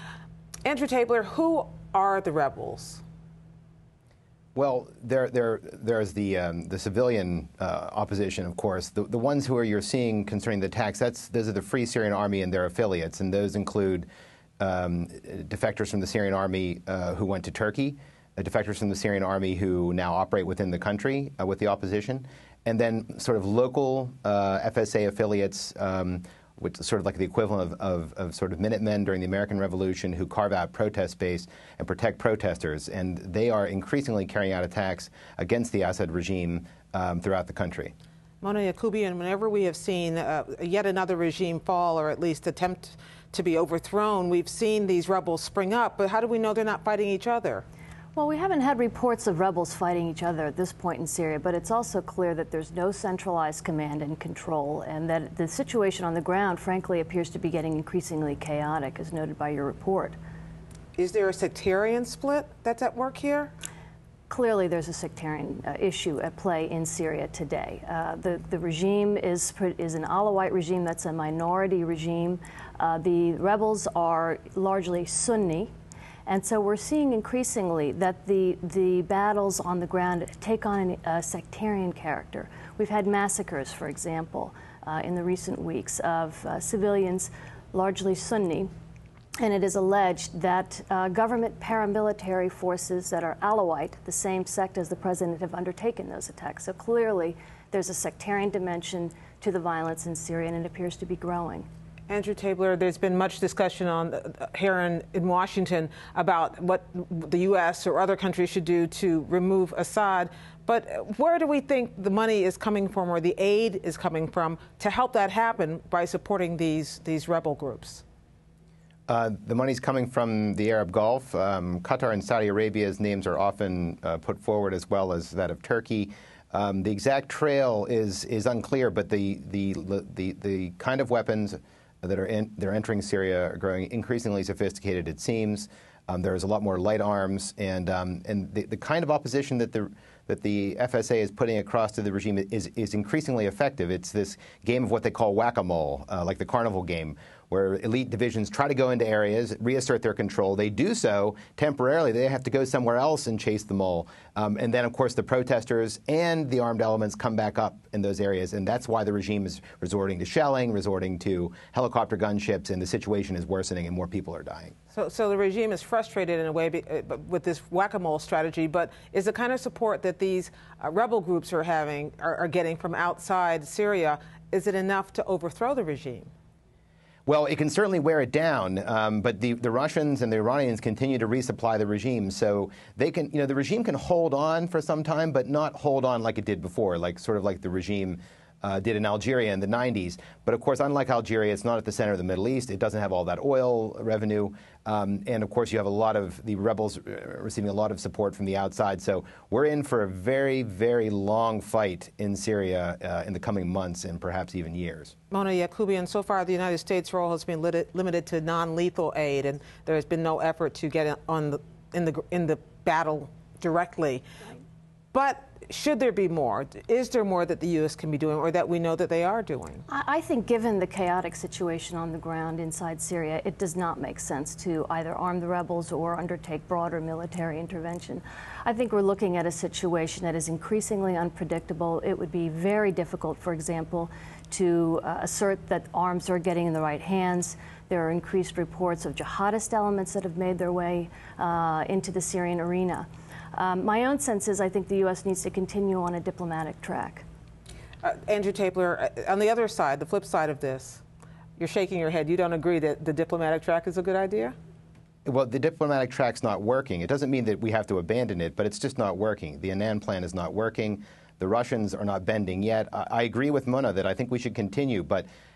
Andrew Tabler, who are the rebels? Well, there, there, there's the um, the civilian uh, opposition, of course. The, the ones who are you're seeing concerning the attacks, that's those are the Free Syrian Army and their affiliates, and those include um, defectors from the Syrian Army uh, who went to Turkey, uh, defectors from the Syrian Army who now operate within the country uh, with the opposition, and then sort of local uh, FSA affiliates. Um, which is sort of like the equivalent of, of, of, sort of Minutemen during the American Revolution who carve out protest space and protect protesters. And they are increasingly carrying out attacks against the Assad regime um, throughout the country. Mona Yacoubian, whenever we have seen uh, yet another regime fall or at least attempt to be overthrown, we've seen these rebels spring up, but how do we know they're not fighting each other? Well, we haven't had reports of rebels fighting each other at this point in Syria, but it's also clear that there's no centralized command and control, and that the situation on the ground, frankly, appears to be getting increasingly chaotic, as noted by your report. Is there a sectarian split that's at work here? Clearly, there's a sectarian uh, issue at play in Syria today. Uh, the, the regime is, is an Alawite regime that's a minority regime. Uh, the rebels are largely Sunni, and so we're seeing increasingly that the, the battles on the ground take on a sectarian character. We've had massacres, for example, uh, in the recent weeks of uh, civilians, largely Sunni, and it is alleged that uh, government paramilitary forces that are Alawite, the same sect as the president, have undertaken those attacks. So clearly, there's a sectarian dimension to the violence in Syria, and it appears to be growing. Andrew Tabler, there's been much discussion on uh, here in, in, Washington about what the U.S. or other countries should do to remove Assad. But where do we think the money is coming from, or the aid is coming from, to help that happen by supporting these these rebel groups? Uh, the money's coming from the Arab Gulf. Um, Qatar and Saudi Arabia's names are often uh, put forward, as well as that of Turkey. Um, the exact trail is is unclear, but the the the, the kind of weapons that are in, they're entering Syria are growing increasingly sophisticated. It seems um, there's a lot more light arms, and um, and the, the kind of opposition that the that the FSA is putting across to the regime is, is increasingly effective. It's this game of what they call whack-a-mole, uh, like the carnival game, where elite divisions try to go into areas, reassert their control. They do so temporarily. They have to go somewhere else and chase the mole. Um, and then, of course, the protesters and the armed elements come back up in those areas. And that's why the regime is resorting to shelling, resorting to helicopter gunships, and the situation is worsening and more people are dying. So, so the regime is frustrated in a way uh, with this whack-a-mole strategy, but is the kind of support that these uh, rebel groups are having, are, are getting from outside Syria, is it enough to overthrow the regime? Well, it can certainly wear it down, um, but the, the Russians and the Iranians continue to resupply the regime. So they can, you know, the regime can hold on for some time, but not hold on like it did before, like sort of like the regime uh, did in Algeria in the 90s. But of course, unlike Algeria, it's not at the center of the Middle East. It doesn't have all that oil revenue. Um, and of course, you have a lot of the rebels uh, receiving a lot of support from the outside. So we're in for a very, very long fight in Syria uh, in the coming months and perhaps even years. Mona Yacoubian, so far the United States' role has been limited to non-lethal aid, and there has been no effort to get on the, in the in the battle directly. But should there be more? Is there more that the U.S. can be doing or that we know that they are doing? I think, given the chaotic situation on the ground inside Syria, it does not make sense to either arm the rebels or undertake broader military intervention. I think we're looking at a situation that is increasingly unpredictable. It would be very difficult, for example, to uh, assert that arms are getting in the right hands. There are increased reports of jihadist elements that have made their way uh, into the Syrian arena. Um, my own sense is I think the U.S. needs to continue on a diplomatic track. Uh, Andrew Tabler, uh, on the other side, the flip side of this, you're shaking your head. You don't agree that the diplomatic track is a good idea? Well, the diplomatic track's not working. It doesn't mean that we have to abandon it, but it's just not working. The Annan plan is not working. The Russians are not bending yet. I, I agree with Mona that I think we should continue, but